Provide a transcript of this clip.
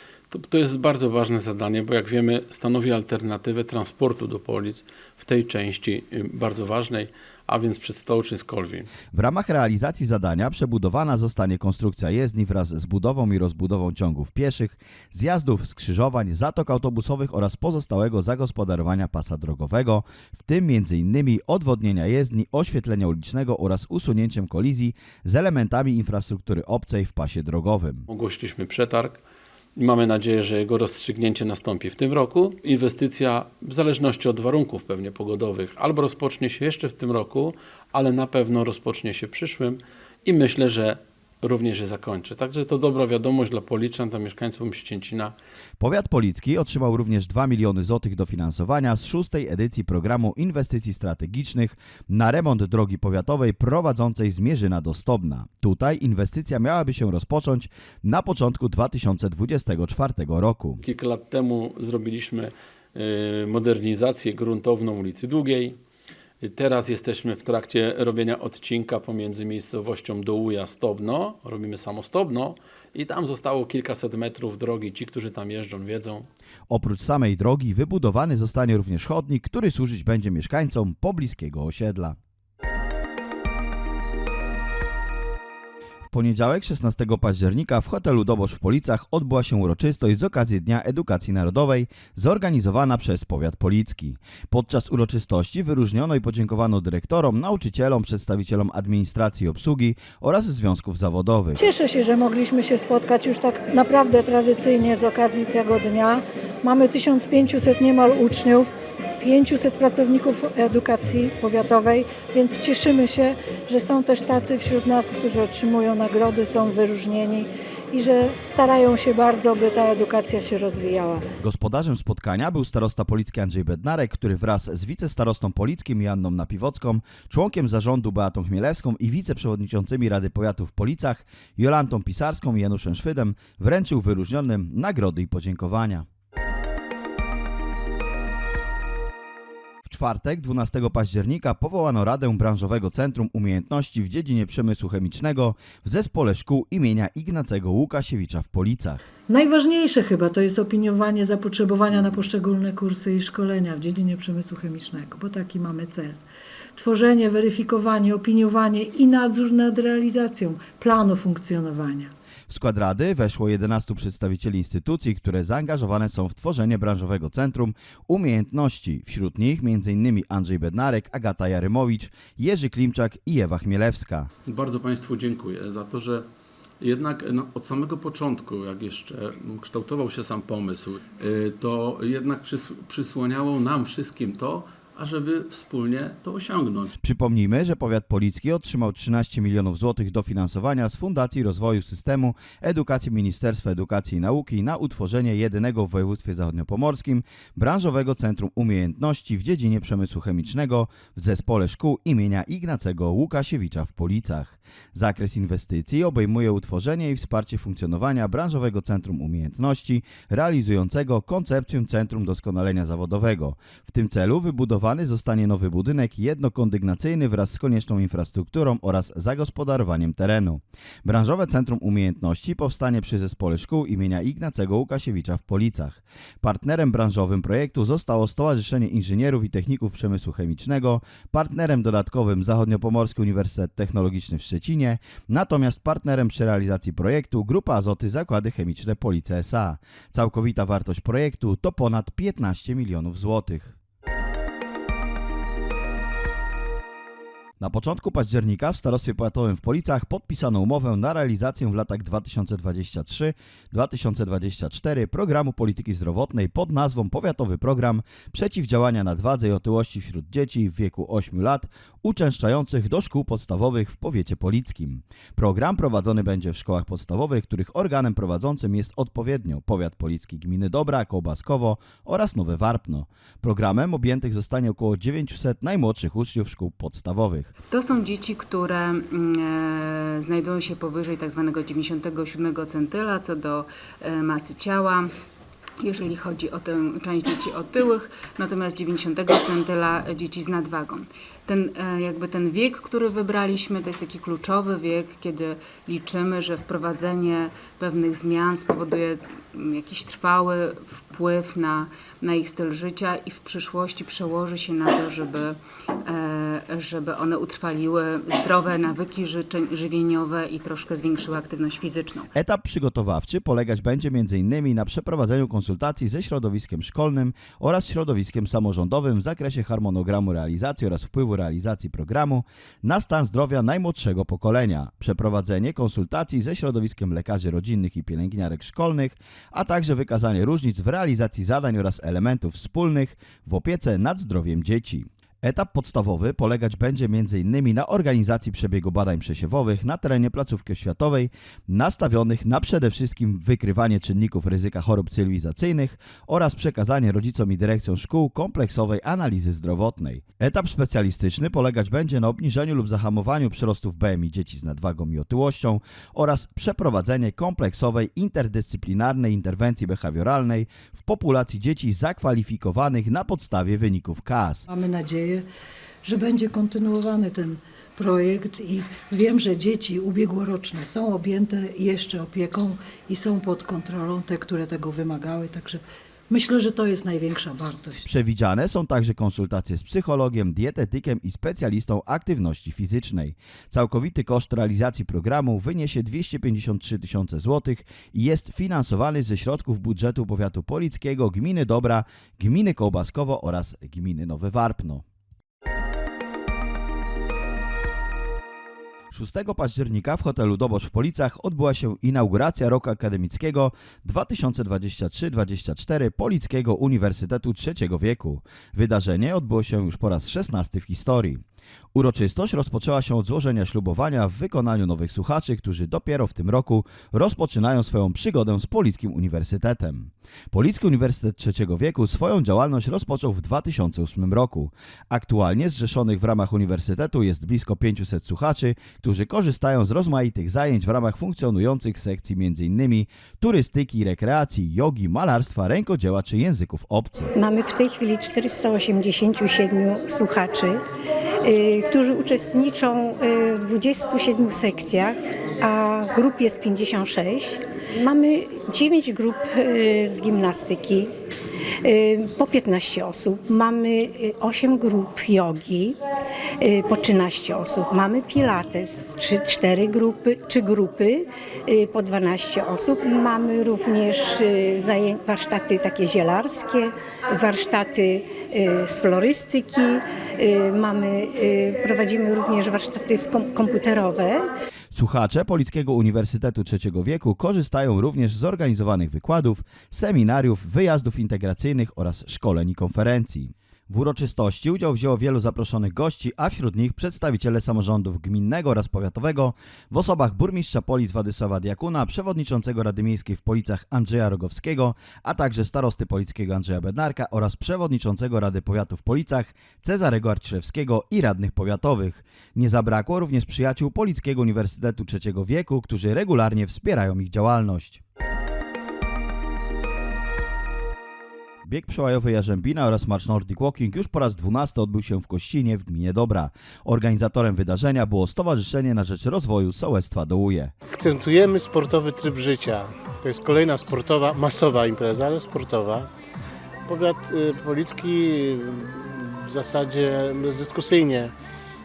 To, to jest bardzo ważne zadanie, bo jak wiemy stanowi alternatywę transportu do Polic w tej części y, bardzo ważnej, a więc przed Stołczy z Kolwi. W ramach realizacji zadania przebudowana zostanie konstrukcja jezdni wraz z budową i rozbudową ciągów pieszych, zjazdów, skrzyżowań, zatok autobusowych oraz pozostałego zagospodarowania pasa drogowego, w tym m.in. odwodnienia jezdni, oświetlenia ulicznego oraz usunięciem kolizji z elementami infrastruktury obcej w pasie drogowym. Ogłosiliśmy przetarg mamy nadzieję, że jego rozstrzygnięcie nastąpi w tym roku. Inwestycja w zależności od warunków pewnie pogodowych albo rozpocznie się jeszcze w tym roku, ale na pewno rozpocznie się przyszłym i myślę, że również się zakończy. Także to dobra wiadomość dla Policzan, dla mieszkańców Ścięcina. Powiat Policki otrzymał również 2 miliony złotych dofinansowania z szóstej edycji programu inwestycji strategicznych na remont drogi powiatowej prowadzącej z Mierzyna do Stobna. Tutaj inwestycja miałaby się rozpocząć na początku 2024 roku. Kilka lat temu zrobiliśmy y, modernizację gruntowną ulicy Długiej. Teraz jesteśmy w trakcie robienia odcinka pomiędzy miejscowością Dołuja Stobno, robimy samo Stobno i tam zostało kilkaset metrów drogi. Ci, którzy tam jeżdżą, wiedzą. Oprócz samej drogi wybudowany zostanie również chodnik, który służyć będzie mieszkańcom pobliskiego osiedla. Poniedziałek 16 października w hotelu Dobosz w Policach odbyła się uroczystość z okazji Dnia Edukacji Narodowej zorganizowana przez Powiat Policki. Podczas uroczystości wyróżniono i podziękowano dyrektorom, nauczycielom, przedstawicielom administracji i obsługi oraz związków zawodowych. Cieszę się, że mogliśmy się spotkać już tak naprawdę tradycyjnie z okazji tego dnia. Mamy 1500 niemal uczniów, 500 pracowników edukacji powiatowej, więc cieszymy się, że są też tacy wśród nas, którzy otrzymują nagrody, są wyróżnieni i że starają się bardzo, by ta edukacja się rozwijała. Gospodarzem spotkania był starosta policki Andrzej Bednarek, który wraz z wicestarostą polickim Janną Napiwocką, członkiem zarządu Beatą Chmielewską i wiceprzewodniczącymi Rady Powiatu w Policach Jolantą Pisarską i Januszem Szwydem wręczył wyróżnionym nagrody i podziękowania. Czwartek, 12 października, powołano Radę Branżowego Centrum Umiejętności w dziedzinie przemysłu chemicznego w zespole szkół imienia Ignacego Łukasiewicza w Policach. Najważniejsze chyba to jest opiniowanie zapotrzebowania na poszczególne kursy i szkolenia w dziedzinie przemysłu chemicznego, bo taki mamy cel. Tworzenie, weryfikowanie, opiniowanie i nadzór nad realizacją planu funkcjonowania. W skład rady weszło 11 przedstawicieli instytucji, które zaangażowane są w tworzenie branżowego centrum umiejętności. Wśród nich m.in. Andrzej Bednarek, Agata Jarymowicz, Jerzy Klimczak i Ewa Chmielewska. Bardzo Państwu dziękuję za to, że jednak no, od samego początku, jak jeszcze kształtował się sam pomysł, y, to jednak przys- przysłaniało nam wszystkim to, ażeby wspólnie to osiągnąć. Przypomnijmy, że powiat policki otrzymał 13 milionów złotych dofinansowania z Fundacji Rozwoju Systemu Edukacji Ministerstwa Edukacji i Nauki na utworzenie jedynego w województwie zachodniopomorskim branżowego centrum umiejętności w dziedzinie przemysłu chemicznego w zespole szkół imienia Ignacego Łukasiewicza w Policach. Zakres inwestycji obejmuje utworzenie i wsparcie funkcjonowania branżowego centrum umiejętności realizującego koncepcję Centrum Doskonalenia Zawodowego. W tym celu zostanie nowy budynek jednokondygnacyjny wraz z konieczną infrastrukturą oraz zagospodarowaniem terenu. Branżowe Centrum Umiejętności powstanie przy zespole szkół imienia Ignacego Łukasiewicza w Policach. Partnerem branżowym projektu zostało Stowarzyszenie Inżynierów i Techników Przemysłu Chemicznego, partnerem dodatkowym Zachodniopomorski Uniwersytet Technologiczny w Szczecinie, natomiast partnerem przy realizacji projektu Grupa Azoty Zakłady Chemiczne Police SA. Całkowita wartość projektu to ponad 15 milionów złotych. Na początku października w Starostwie Powiatowym w Policach podpisano umowę na realizację w latach 2023-2024 programu polityki zdrowotnej pod nazwą Powiatowy Program Przeciwdziałania Nadwadze i Otyłości wśród dzieci w wieku 8 lat uczęszczających do szkół podstawowych w powiecie polickim. Program prowadzony będzie w szkołach podstawowych, których organem prowadzącym jest odpowiednio Powiat Policki Gminy Dobra, Kołbaskowo oraz Nowe Warpno. Programem objętych zostanie około 900 najmłodszych uczniów szkół podstawowych. To są dzieci, które mm, e, znajdują się powyżej tak zwanego 97 centyla co do e, masy ciała. Jeżeli chodzi o tę część dzieci otyłych, natomiast 90 centyla dzieci z nadwagą. Ten, e, jakby ten wiek, który wybraliśmy, to jest taki kluczowy wiek, kiedy liczymy, że wprowadzenie pewnych zmian spowoduje mm, jakiś trwały wpływ na, na ich styl życia i w przyszłości przełoży się na to, żeby, e, żeby one utrwaliły zdrowe nawyki życzeń, żywieniowe i troszkę zwiększyły aktywność fizyczną. Etap przygotowawczy polegać będzie m.in. na przeprowadzeniu konsultacji ze środowiskiem szkolnym oraz środowiskiem samorządowym w zakresie harmonogramu realizacji oraz wpływu realizacji programu na stan zdrowia najmłodszego pokolenia, przeprowadzenie konsultacji ze środowiskiem lekarzy rodzinnych i pielęgniarek szkolnych, a także wykazanie różnic w realizacji zadań oraz elementów wspólnych w opiece nad zdrowiem dzieci. Etap podstawowy polegać będzie m.in. na organizacji przebiegu badań przesiewowych na terenie placówki oświatowej, nastawionych na przede wszystkim wykrywanie czynników ryzyka chorób cywilizacyjnych oraz przekazanie rodzicom i dyrekcjom szkół kompleksowej analizy zdrowotnej. Etap specjalistyczny polegać będzie na obniżeniu lub zahamowaniu przyrostów BMI dzieci z nadwagą i otyłością oraz przeprowadzenie kompleksowej interdyscyplinarnej interwencji behawioralnej w populacji dzieci zakwalifikowanych na podstawie wyników KAS. Mamy nadzieję, że będzie kontynuowany ten projekt i wiem, że dzieci ubiegłoroczne są objęte jeszcze opieką i są pod kontrolą te, które tego wymagały, także myślę, że to jest największa wartość. Przewidziane są także konsultacje z psychologiem, dietetykiem i specjalistą aktywności fizycznej. Całkowity koszt realizacji programu wyniesie 253 tysiące złotych i jest finansowany ze środków budżetu powiatu polickiego, gminy Dobra, gminy Kołbaskowo oraz gminy Nowe Warpno. 6 października w hotelu Dobosz w Policach odbyła się inauguracja roku akademickiego 2023-2024 Polickiego Uniwersytetu Trzeciego Wieku. Wydarzenie odbyło się już po raz 16 w historii. Uroczystość rozpoczęła się od złożenia ślubowania w wykonaniu nowych słuchaczy, którzy dopiero w tym roku rozpoczynają swoją przygodę z Polickim Uniwersytetem. Policki Uniwersytet Trzeciego Wieku swoją działalność rozpoczął w 2008 roku. Aktualnie zrzeszonych w ramach uniwersytetu jest blisko 500 słuchaczy, którzy korzystają z rozmaitych zajęć w ramach funkcjonujących sekcji m.in. turystyki, rekreacji, jogi, malarstwa, rękodzieła czy języków obcych. Mamy w tej chwili 487 słuchaczy, którzy uczestniczą y, w 27 sekcjach, a grup jest 56. Mamy 9 grup y, z gimnastyki, y, po 15 osób. Mamy y, 8 grup jogi, y, po 13 osób. Mamy pilates, 3, 4 grupy, 3 grupy, y, po 12 osób. Mamy również y, warsztaty takie zielarskie, warsztaty y, z florystyki. y, Mamy, y, prowadzimy również warsztaty komputerowe. Słuchacze Polickiego Uniwersytetu Trzeciego Wieku korzystają również z organizowanych wykładów, seminariów, wyjazdów integracyjnych oraz szkoleń i konferencji. W uroczystości udział wzięło wielu zaproszonych gości, a wśród nich przedstawiciele samorządów gminnego oraz powiatowego w osobach burmistrza Polic Władysława Diakuna, przewodniczącego Rady Miejskiej w Policach Andrzeja Rogowskiego, a także starosty polickiego Andrzeja Bednarka oraz przewodniczącego Rady Powiatu w Policach Cezarego Arczewskiego i radnych powiatowych. Nie zabrakło również przyjaciół Polickiego Uniwersytetu Trzeciego Wieku, którzy regularnie wspierają ich działalność. Bieg przełajowy Jarzębina oraz Marsz Nordic Walking już po raz 12 odbył się w Kościnie w gminie Dobra. Organizatorem wydarzenia było Stowarzyszenie na Rzecz Rozwoju Sołectwa Dołuje. Akcentujemy sportowy tryb życia. To jest kolejna sportowa, masowa impreza, ale sportowa. Powiat y, policki y, w zasadzie bezdyskusyjnie e,